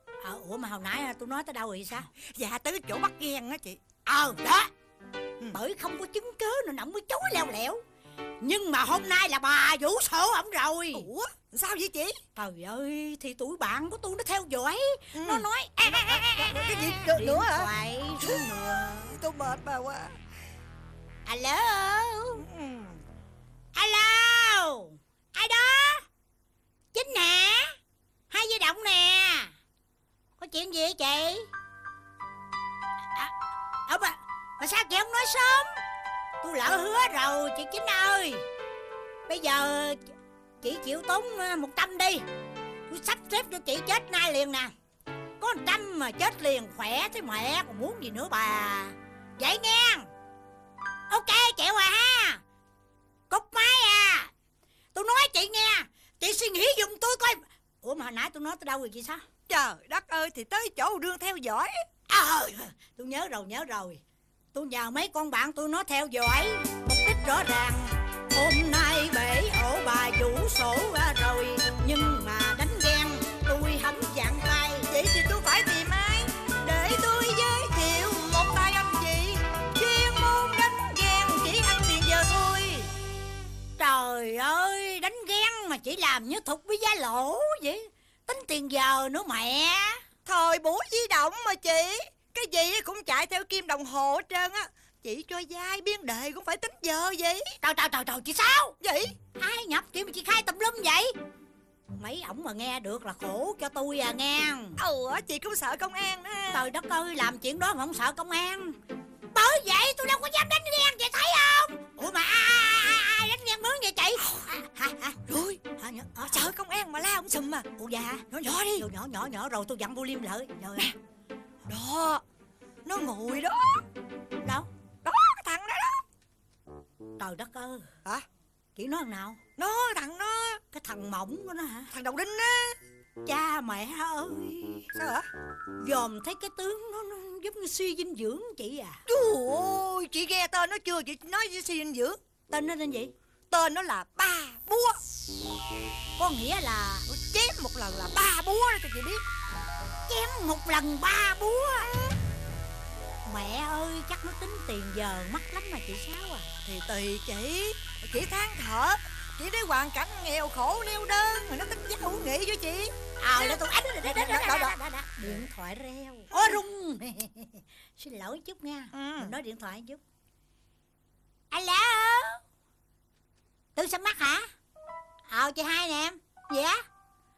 à, Ủa mà hồi nãy à, tôi nói tới đâu rồi sao? Dạ tới chỗ bắt ghen á chị. Ờ đó. Bởi không có chứng cớ nên ổng mới chối leo lẻo Nhưng mà hôm nay là bà vũ sổ ổng rồi. Ủa? Sao vậy chị? Trời ơi thì tụi bạn của tôi nó theo dõi. Ừ. Nó nói à, à, à, à, à, Cái gì? nữa, nữa hả? nữa Tôi mệt bà quá. Alo? Ừ. Alo? Ai đó? Chính nè. Hai di động nè có chuyện gì vậy chị? À, à, mà, sao chị không nói sớm? Tôi lỡ hứa rồi chị Chính ơi. Bây giờ chị chịu tốn ờ, một trăm đi. Tôi sắp xếp cho chị chết nay liền nè. Có một trăm mà chết liền khỏe thế mẹ còn muốn gì nữa bà? Vậy nghe. Ok chịu à ha. Cúc máy à. Tôi nói chị nghe Chị suy nghĩ giùm tôi coi. Ủa mà hồi nãy tôi nói tới đâu rồi chị sao? Trời đất ơi, thì tới chỗ đương theo dõi. Ờ tôi nhớ rồi nhớ rồi. Tôi nhờ mấy con bạn tôi nó theo dõi. Mục đích rõ ràng, Hôm nay bể ổ bà vũ sổ ra rồi. Nhưng mà đánh ghen, tôi không dạng tay. Vậy thì tôi phải tìm ai? Để tôi giới thiệu một tay anh chị. Chuyên môn đánh ghen chỉ ăn tiền giờ thôi. Trời ơi, đánh ghen mà chỉ làm như thục với giá lỗ vậy. Tính tiền giờ nữa mẹ. Thời buổi di động mà chị. Cái gì cũng chạy theo kim đồng hồ hết trơn á. Chị cho dai biên đề cũng phải tính giờ vậy. Trời trời trời trời chị sao? Vậy? Ai nhập chị mà chị khai tùm lum vậy? Mấy ổng mà nghe được là khổ cho tôi à nghe. Ủa chị cũng sợ công an nữa ha. Trời đất ơi làm chuyện đó mà không sợ công an. Bởi vậy tôi đâu có dám đánh ghen chị thấy không? Ủa mà ai, ai, ai, ghen mướn vậy chị? À, hả hả Rồi hả nhớ, à, sợ công an mà la ông sùm mà Ủa dạ. Nhỏ nhỏ đi. Nhỏ nhỏ nhỏ nhỏ rồi tôi dặn vô liêm lợi Rồi Đó Nó ngồi đó. Đâu? Đó cái thằng đó đó. Trời đất ơi. Hả? Chị nói thằng nào? Nó thằng nó Cái thằng mỏng của nó hả? Thằng đầu đinh á. Cha mẹ ơi. Sao hả? Dòm thấy cái tướng nó, nó giống như suy dinh dưỡng chị à. Trời ơi Chị nghe tên nó chưa? Chị nói với suy dinh dưỡng. Tên nó tên gì Tên nó là Ba Búa. Có nghĩa là chém một lần là ba búa đó cho chị biết. Chém một lần ba búa. Mẹ ơi chắc nó tính tiền giờ mắc lắm mà chị Sáu à. Thì tùy chị. Chỉ than thở. Chị thấy hoàn cảnh nghèo khổ neo đơn Mà nó tính giá hữu nghị với chị. Ờ, để tôi ánh đó. đó, đó. Điện thoại reo. Ôi rung. Xin lỗi chút nha. Ừ. Mình nói điện thoại chút. Alo Tư xăm mắt hả? Ờ chị hai nè em. Gì á?